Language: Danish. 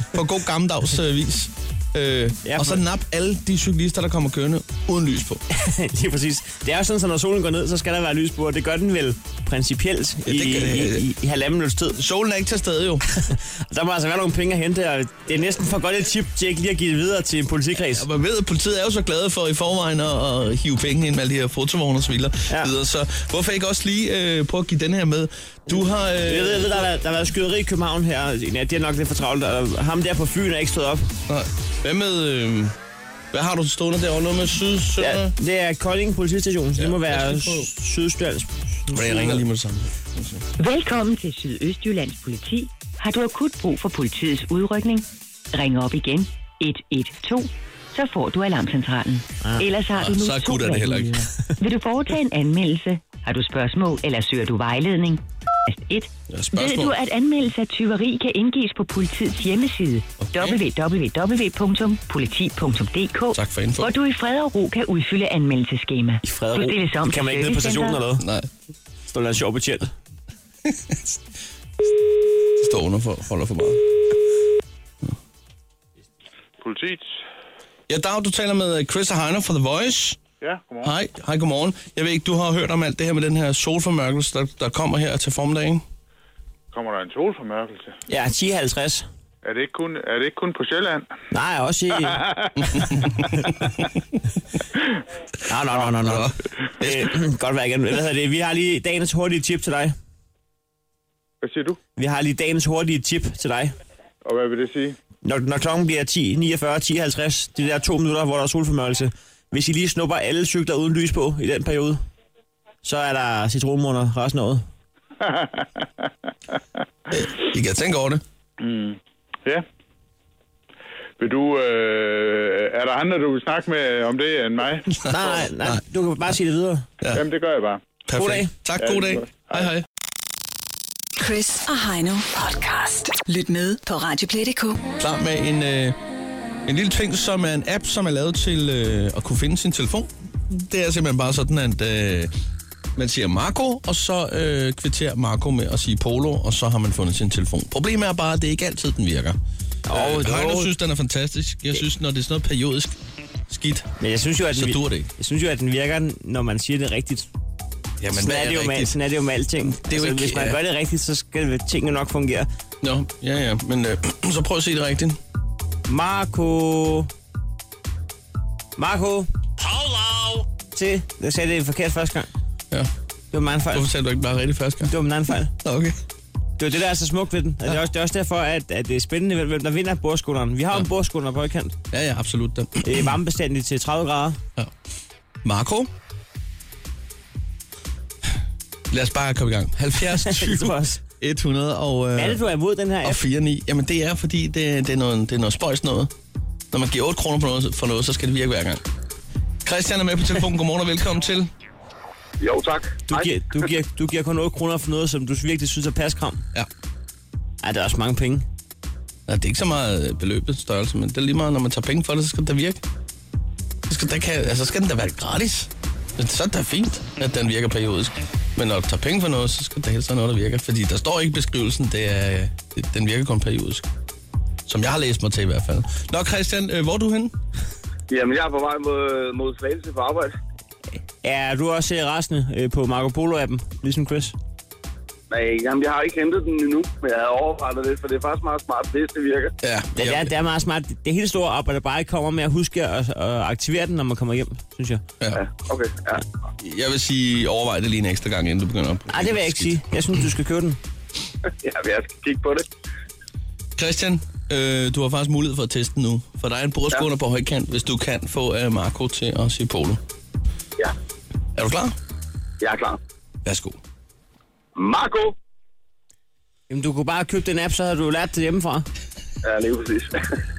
på god gammeldags øh, vis. Øh, Ja, og så for- nap alle de cyklister, der kommer kørende uden lys på. lige præcis. Det er jo sådan, at når solen går ned, så skal der være lys på, og det gør den vel principielt Ja, ja, det i, kan- i, i, i halvanden minuts tid. Solen er ikke til stede jo. Og der må altså være nogle penge at hente, og det er næsten for godt et tip til ikke lige at give det videre til en politikreds. Og man ved, at politiet er jo så glade for i forvejen at, at hive penge ind med alle de her fotovogne og så videre. Ja. Ja. Så hvorfor ikke også lige øh, prøve at give den her med? Du har... Øh, Jeg ved, jeg ved der, har været, der har været skyderi i København her. Ja, det er nok lidt for travlt, og ham der på Fyn er ikke stået op. nej. Hvad med... Øh, hvad har du stående derovre? Noget med syd, sønder? Ja, Ja. det er Kolding politistation, så det Ja, må lad være os lige prøve. sydstjørns. Jeg ringer lige med det samme. Velkommen til Sydøstjyllands politi. Har du akut brug for politiets udrykning? Ring op igen 112, så får du alarmcentralen. Ellers har du ah, nu så er to gutter det heller ikke. valgmuligheder. Vil du foretage en anmeldelse? Har du spørgsmål, eller søger du vejledning? Tast 1. Ved spørgsmål. du, at anmeldelse af tyveri kan indgives på politiets hjemmeside Okay. okay. www.politi.dk, Tak for info. hvor du i fred og ro kan udfylde anmeldelseskema. I fred og Du stilles om ro. Kan man til ikke ned på stationen servicecenteret. eller noget? Nej, Står der en sjov betjent? det står under for, holder for meget. Politiet. Ja, Dag, du taler med øh, Chris og Heiner fra The Voice. Ja, godmorgen. Hej, hej, godmorgen. Jeg ved ikke, du har hørt om alt det her med den her solformørkelse, der, der kommer her til formiddagen. Kommer der en solformørkelse? Ja, 10.50. Er det ikke kun, er det ikke kun på Sjælland? Nej, også i... Nå, nå, nå, nå, nå. Øh, Godt værk. Hvad hedder det? Vi har lige dagens hurtige tip til dig. Hvad siger du? Vi har lige dagens hurtige tip til dig. Og hvad vil det sige? Når, når klokken bliver 10, 49, 10, 50, de der to minutter, hvor der er solformørkelse, hvis I lige snupper alle cykler uden lys på i den periode, så er der citronmåner resten af året. I kan tænke over det. Mm. Ja. Vil du, øh, er der andre, du vil snakke med om det end mig? Nej, nej, nej. Du kan bare sige det videre. Ja. Jamen, det gør jeg bare. Perfekt. God dag. Tak, Ja, god det er dag. godt. Hej, hej. Chris og Heino podcast. Lyt med på Radioplay.dk. Klar med en, øh, en lille ting, som er en app, som er lavet til øh, at kunne finde sin telefon. Det er simpelthen bare sådan, at øh, man siger Marco, og så øh, kvitterer Marco med at sige Polo, og så har man fundet sin telefon. Problemet er bare, at det ikke altid, den virker. Jo, øh, jo. Heino synes, den er fantastisk. Jeg synes, når det er sådan noget periodisk skidt, Men jeg synes jo, at så den, dur det ikke. jeg synes jo, at den virker, når man siger det rigtigt. Jamen, sådan, er det jo med, sådan er det jo med alting. Det er jo altså, ikke- hvis man ja. gør det rigtigt, så skal tingene nok fungere. Nå, ja, ja, men øh, så prøv at se det rigtigt. Marco... Marco... Polo! Til... Jeg sagde det forkert første gang. Ja. Det var min egen fejl. Hvorfor sagde du ikke bare rigtigt første gang? Det var min egen fejl. Nå, Okay. Det er det, der er så smukt ved den. Og det, er også, det er også derfor, at, at det er spændende, hvem- hvem der vinder bordskulderen. Vi har jo en bordskulder på højkant. Ja, ja, absolut. Den. Det er varmebestandigt til 30 grader. Ja. Marco? Lad os bare komme i gang. 70, Det 20, tror jeg også. 100 og, Hvad er det, øh, du er imod den her og app? 4, 9. Jamen det er, fordi det, det, er noget, det er noget spøjs noget. Når man giver 8 kroner på noget, for noget, så skal det virke hver gang. Christian er med på telefonen. Godmorgen og velkommen til. Jo, tak. Du giver, du, giver, du giver kun 8 kroner for noget, som du virkelig synes er paskram. Ja. Ej, det er også mange penge. Nej, det er ikke så meget øh, beløbet størrelse, men det er lige meget, når man tager penge for det, så skal det da virke. Så skal, der kan, altså, så skal den da være gratis. Men Så er det da fint, at den virker periodisk. Men når du tager penge for noget, så skal der helst være noget, der virker. Fordi der står ikke i beskrivelsen, det er, øh, det- den virker kun periodisk. Som jeg har læst mig til i hvert fald. Nå Christian, øh, hvor er du henne? Jamen, jeg er på vej mod, mod Slagelse på arbejde. Er du også øh, rasende øh, på Marco Polo-appen, ligesom Chris? Nej, jamen, jeg har ikke hentet den endnu, men jeg havde overvejet det, for det er faktisk meget smart, hvis det virker. Ja, Det, det, er, det er meget smart. Det er helt store op, at der bare ikke kommer med at huske at, at aktivere den, når man kommer hjem, synes jeg. Ja, okay, ja. jeg vil sige, overvej det lige en ekstra gang, inden du begynder at bruge Nej, det vil jeg ikke Skidt. sige. Jeg synes, du skal købe den. ja men jeg skal kigge på det. Christian, øh, du har faktisk mulighed for at teste den nu. For der er en bordskunder ja. Ja. på højkant, hvis du kan få øh, Marco til at sige polo. Ja, Er du klar? jeg er klar. Værsgo. Marco! Jamen, du kunne bare købe den app, så havde du lært det hjemmefra. Ja, lige præcis.